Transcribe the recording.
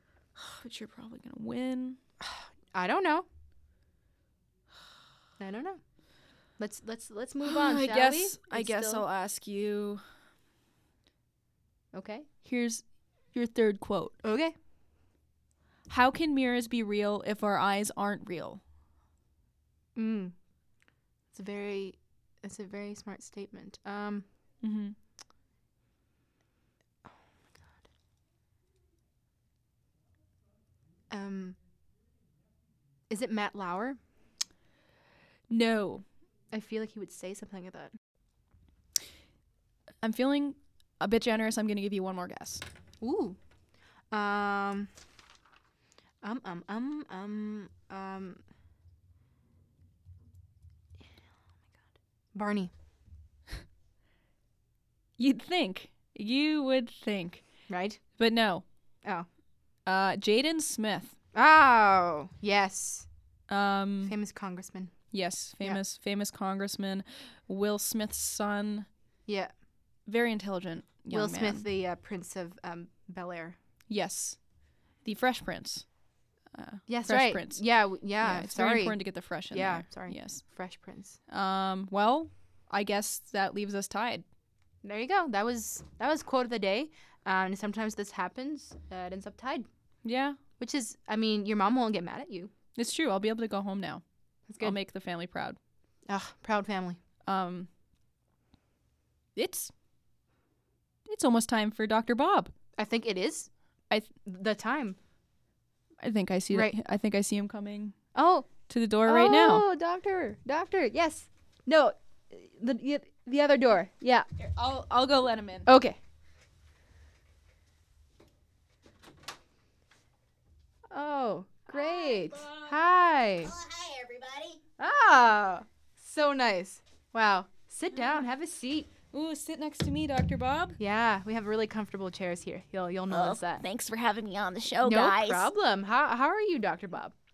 But you're probably gonna win. I don't know. I don't know. Let's let's let's move on. I shall guess. we? I It's guess still- I'll ask you. Okay. Here's your third quote. Okay. How can mirrors be real if our eyes aren't real? Mm. It's a very it's a very smart statement. Um. Mm-hmm. Um. Is it Matt Lauer? No, I feel like he would say something like that. I'm feeling a bit generous. I'm gonna give you one more guess. Ooh. Um. Um. Um. Um. Um. Um. Barney, You'd think. You would think. right? But no. Oh. Uh, Jaden Smith. Oh, yes. Um, Famous congressman. yes, Yeah. famous, famous congressman, Will Smith's son. Yeah. Very intelligent young Will man. Smith, the uh, Prince of um, Bel Air. Yes, the Fresh Prince. Uh, Yes, Fresh right. Prince. Yeah, w- yeah. it's Ah, sorry. very important to get the fresh in Yeah, there. sorry. Yes. Fresh Prince. Um. Well, I guess that leaves us tied. There you go. That was that was quote of the day. Um, and sometimes this happens. Uh, it ends up tied, Yeah, which is, I mean, your mom won't get mad at you. it's true. I'll be able to go home now. That's I'll good. make the family proud. Ugh, proud family. um it's it's almost time for Dr. Bob. I think it is I th- the time. I think I see that- Right. I think I see him coming Oh, to the door right now. Oh, doctor, doctor, yes. No, the y- the other door. Yeah. I'll I'll go let him in. Okay. Oh, great. Hi. Oh, hi, everybody. Ah, so nice. Wow. Sit down. Have a seat. Ooh, sit next to me, Doctor Bob. Yeah, we have really comfortable chairs here. You'll you'll Oh, notice that. thanks for having me on the show, no guys. problem. How how are you, Doctor Bob?